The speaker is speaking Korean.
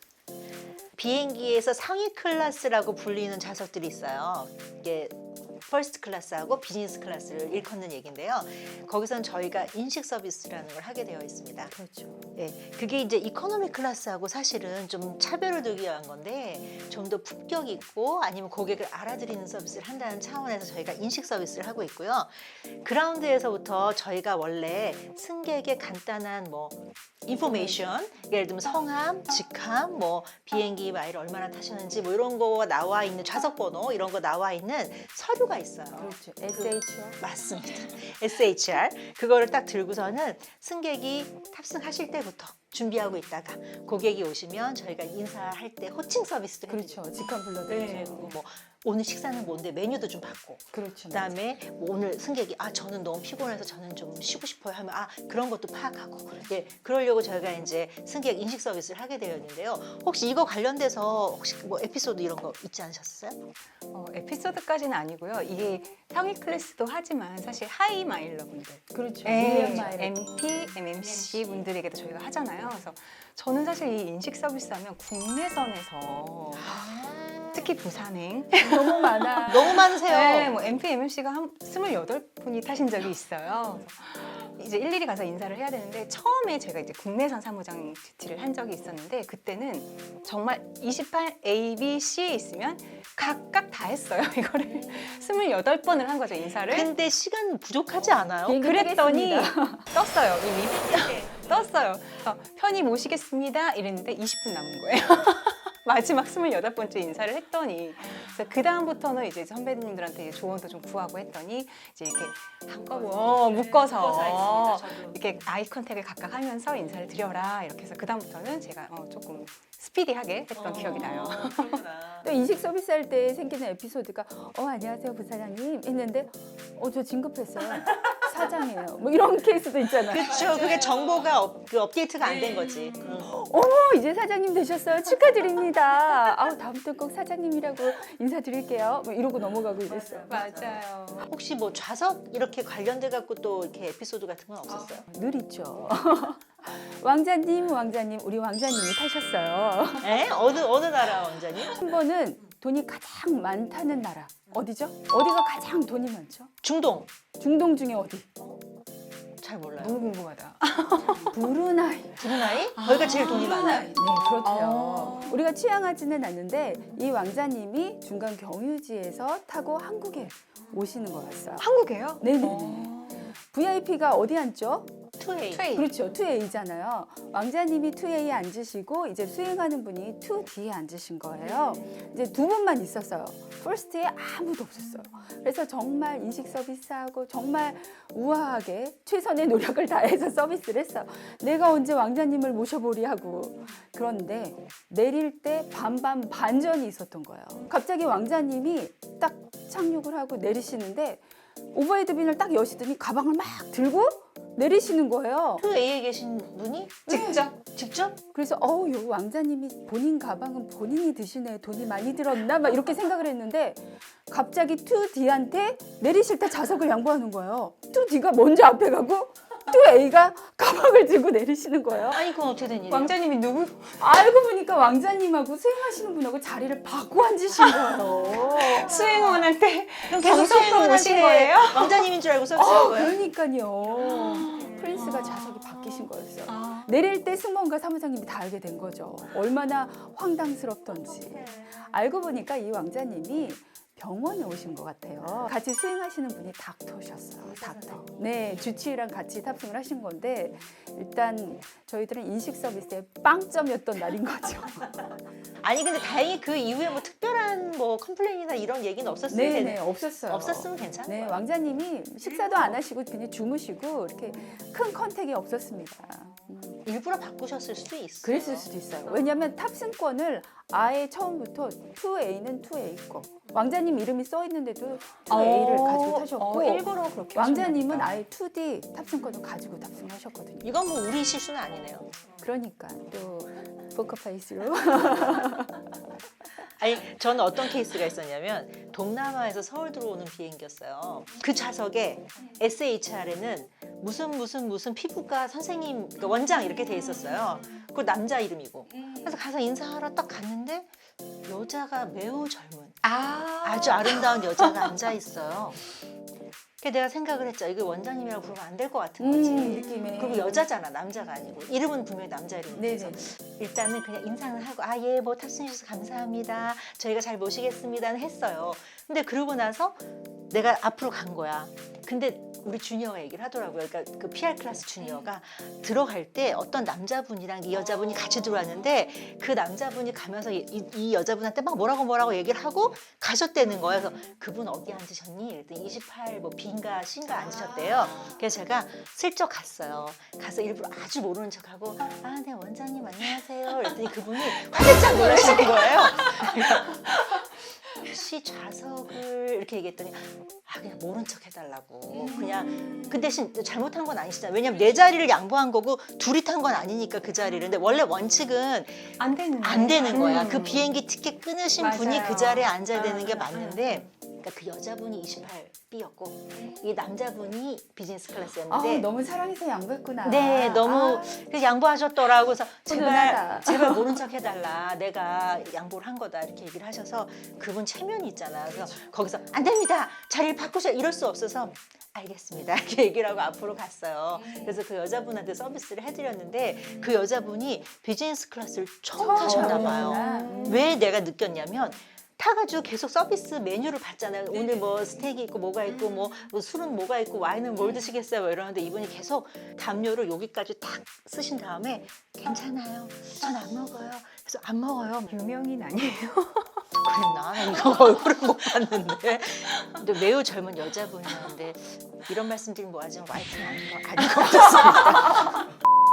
비행기에서 상위 클래스라고 불리는 좌석들이 있어요. 이게 퍼스트 클래스하고 비즈니스 클래스를 일컫는 얘기인데요. 거기선 저희가 인식 서비스라는 걸 하게 되어 있습니다. 그렇죠. 예, 그게 이제 이코노미 클래스하고 사실은 좀 차별을 두기 위한 건데 좀 더 품격 있고 아니면 고객을 알아들이는 서비스를 한다는 차원에서 저희가 인식 서비스를 하고 있고요. 그라운드에서부터 저희가 원래 승객의 간단한 뭐 인포메이션 예를 들면 성함, 직함, 뭐 비행기 마일 얼마나 타셨는지 뭐 이런 거가 나와 있는 좌석 번호 이런 거 나와 있는 서류가 있어요. 그렇죠. SHR. 맞습니다. SHR 그거를 딱 들고서는 승객이 탑승하실 때부터 준비하고 있다가 고객이 오시면 저희가 인사할 때 호칭 서비스도 그렇죠. 네, 불러드리죠. 그리고 뭐 오늘 식사는 뭔데 메뉴도 좀 받고 그렇죠. 그다음에 뭐 오늘 승객이 아 저는 너무 피곤해서 저는 좀 쉬고 싶어요 하면 아 그런 것도 파악하고 예 그러려고 저희가 이제 승객 인식 서비스를 하게 되었는데요 혹시 이거 관련돼서 혹시 뭐 에피소드 이런 거 있지 않으셨어요? 어, 에피소드까지는 아니고요. 이게 상위 클래스도 하지만 사실 하이 마일러 분들, 그렇죠. 네, 마일. MP, MMC 분들에게도 저희가 하잖아요. 그래서 저는 사실 이 인식 서비스 하면 국내선에서 특히 부산행, 너무 많아. 너무 많으세요. 네, 뭐 MP, MMC가 한 28분이 타신 적이 있어요. 그래서 이제 일일이 가서 인사를 해야 되는데 처음에 제가 이제 국내선 사무장 듀티를 한 적이 있었는데 그때는 정말 28 A, B, C에 있으면 각각 다 했어요. 이거를 28번을 한 거죠, 인사를. 근데 시간 부족하지 않아요? 그랬더니. 떴어요, 이미. 떴어요. 그래서 편히 모시겠습니다. 이랬는데 20분 남은 거예요. 마지막 28번째 인사를 했더니 그래서 그 다음부터는 이제 선배님들한테 이제 조언도 좀 구하고 했더니 이제 이렇게 한꺼번에 어, 묶어서 이렇게 아이 컨택을 각각 하면서 인사를 드려라 이렇게 해서 그 다음부터는 제가 어, 조금 스피디하게 했던 기억이 나요. 또 인식 서비스 할 때 생기는 에피소드가 어 안녕하세요 부사장님 했는데 어 저 진급했어요 사장이에요 뭐 이런 케이스도 있잖아요 그렇죠. 그게 정보가 업, 그 업데이트가 안 된 거지. 음. 어머 이제 사장님 되셨어요 축하드립니다 아우 다음부터 꼭 사장님이라고 인사드릴게요 뭐 이러고 넘어가고 이랬어요 맞아요. 혹시 뭐 좌석 이렇게 관련돼 갖고 또 이렇게 에피소드 같은 건 없었어요? 늘 있죠 왕자님 왕자님 우리 왕자님이 타셨어요 에? 어느 어느 나라 원장님? 한 번은 돈이 가장 많다는 나라 어디죠? 어디가 가장 돈이 많죠? 중동. 중동 중에 어디? 잘 몰라요. 너무 궁금하다. 브루나이 브루나이? 거기가 제일 돈이 많아요? 네, 그렇대요. 우리가 취향하지는 않는데 이 왕자님이 중간 경유지에서 타고 한국에 오시는 것 같아요. 한국에요? 네네네. VIP가 어디 앉죠? 투웨이. 트웨이. 그렇죠. 2A잖아요. 왕자님이 2A 앉으시고 이제 수행하는 분이 2D에 앉으신 거예요. 이제 두 분만 있었어요. 퍼스트에 아무도 없었어요. 그래서 정말 인식 서비스하고 정말 우아하게 최선의 노력을 다해서 서비스를 했어요. 내가 언제 왕자님을 모셔보리 하고. 그런데 내릴 때 반반 반전이 있었던 거예요. 갑자기 왕자님이 딱 착륙을 하고 내리시는데 오버헤드 빈을 딱 여시더니 가방을 막 들고 내리시는 거예요. 투웨이에 계신 분이 직접 직접? 그래서 어우 요 왕자님이 본인 가방은 본인이 드시네 돈이 많이 들었나 막 이렇게 생각을 했는데 갑자기 2D한테 내리실 때 좌석을 양보하는 거예요. 2D가 먼저 앞에 가고 2A가 가방을 들고 내리시는 거예요. 아니 그건 어떻게 된 일이에요? 왕자님이 누구? 알고 보니까 왕자님하고 수행하시는 분하고 자리를 바꿔 앉으신 거예요. 수행원 계속 경성도 수행원한테 오신 거예요? 왕자님인 줄 알고 서비스한 어, 거예요? 그러니까요. 프린스가 좌석이 바뀌신 거였어요. 아. 내릴 때 승무원과 사무장님이 다 알게 된 거죠. 얼마나 황당스럽던지. 알고 보니까 이 왕자님이 병원에 오신 것 같아요. 같이 수행하시는 분이 닥터셨어요. 닥터. 네, 주치의랑 같이 탑승을 하신 건데 일단 저희들은 인식 서비스의 빵점이었던 날인 거죠. 아니 근데 다행히 그 이후에 뭐 특별한 뭐 컴플레인이나 이런 얘기는 없었어요. 네, 네, 없었어요. 없었으면 괜찮은 네. 왕자님이 식사도 안 하시고 그냥 주무시고 이렇게 큰 컨택이 없었습니다. 음. 일부러 바꾸셨을 수도 있어요. 그랬을 수도 있어요. 왜냐하면 탑승권을 아예 처음부터 2A는 2A 거. 왕자님 이름이 써 있는데도 2A를 어, 가지고 타셨고 어, 일부러 그렇게 왕자님은 하셨나 보다. 아예 2D 탑승권을 가지고 탑승하셨거든요. 이건 뭐 우리 실수는 아니네요. 그러니까 또 포커페이스로 아니 저는 어떤 케이스가 있었냐면 동남아에서 서울 들어오는 비행기였어요. 그 좌석에 SHR에는 무슨 무슨 무슨 피부과 선생님 그러니까 원장 이렇게 돼 있었어요. 그 남자 이름이고. 그래서 가서 인사하러 딱 갔는데 여자가 매우 젊은 아, 아주 아름다운 여자가 앉아 있어요. 그래서 내가 생각을 했죠. 이거 원장님이라고 부르면 안 될 것 같은 거지. 음, 느낌에. 그리고 여자잖아, 남자가 아니고. 이름은 분명히 남자 이름이어서 네네. 일단은 그냥 인사는 하고 아 예 뭐 탑승해 주셔서 감사합니다. 저희가 잘 모시겠습니다는 했어요. 근데 그러고 나서 내가 앞으로 간 거야. 근데 우리 주니어가 얘기를 하더라고요. 그러니까 그 PR 클래스 주니어가 들어갈 때 어떤 남자분이랑 이 여자분이 같이 들어왔는데 그 남자분이 가면서 이, 이- 이 여자분한테 막 뭐라고 뭐라고 얘기를 하고 가셨다는 거예요. 그래서 그분 어디 앉으셨니? 이랬더니 28뭐 B인가 C인가 앉으셨대요. 그래서 제가 슬쩍 갔어요. 가서 일부러 아주 모르는 척하고 아, 네 원장님 안녕하세요. 그랬더니 그분이 화들짝 놀라시는 거예요. 혹시 좌석을 이렇게 얘기했더니 아 그냥 모른 척 해달라고 그냥 그 대신 잘못한 건 아니시잖아요. 왜냐면 내 자리를 양보한 거고 둘이 탄 건 아니니까 그 자리를. 근데 원래 원칙은 안 되는 안 되는 거야. 음. 그 비행기 티켓 끊으신 맞아요. 분이 그 자리에 앉아야 되는 게 음, 맞는데 그러니까 그 여자분이 28B였고 이 남자분이 비즈니스 아, 클래스였는데 너무 사랑해서 양보했구나. 네, 너무 아, 그래서 양보하셨더라고. 그래서 제발 훈훈하다. 제발 모른 척 해달라. 내가 양보를 한 거다 이렇게 얘기를 하셔서 그분 체면이 있잖아. 그래서 거기서 안 됩니다. 자리를 바꾸셔 이럴 수 없어서 알겠습니다. 이렇게 얘기를 하고 앞으로 갔어요. 그래서 그 여자분한테 서비스를 해드렸는데 그 여자분이 비즈니스 클래스를 처음 처음 타셨나 봐요. 타셨구나. 음. 왜 내가 느꼈냐면 타가지고 계속 서비스 메뉴를 봤잖아요. 오늘 뭐 스테이크 있고 뭐가 있고 뭐, 뭐 술은 뭐가 있고 와인은 뭘 드시겠어요? 뭐 이러는데 이분이 계속 담요를 여기까지 딱 쓰신 다음에 괜찮아요. 전 안 먹어요. 그래서 안 먹어요. 유명인 아니에요? 그랬나? 나 이거 얼굴을 못 봤는데. 근데 매우 젊은 여자분이었는데 이런 말씀드리면 뭐하지만 와이프는 아닌 거 아닌 것 같습니다.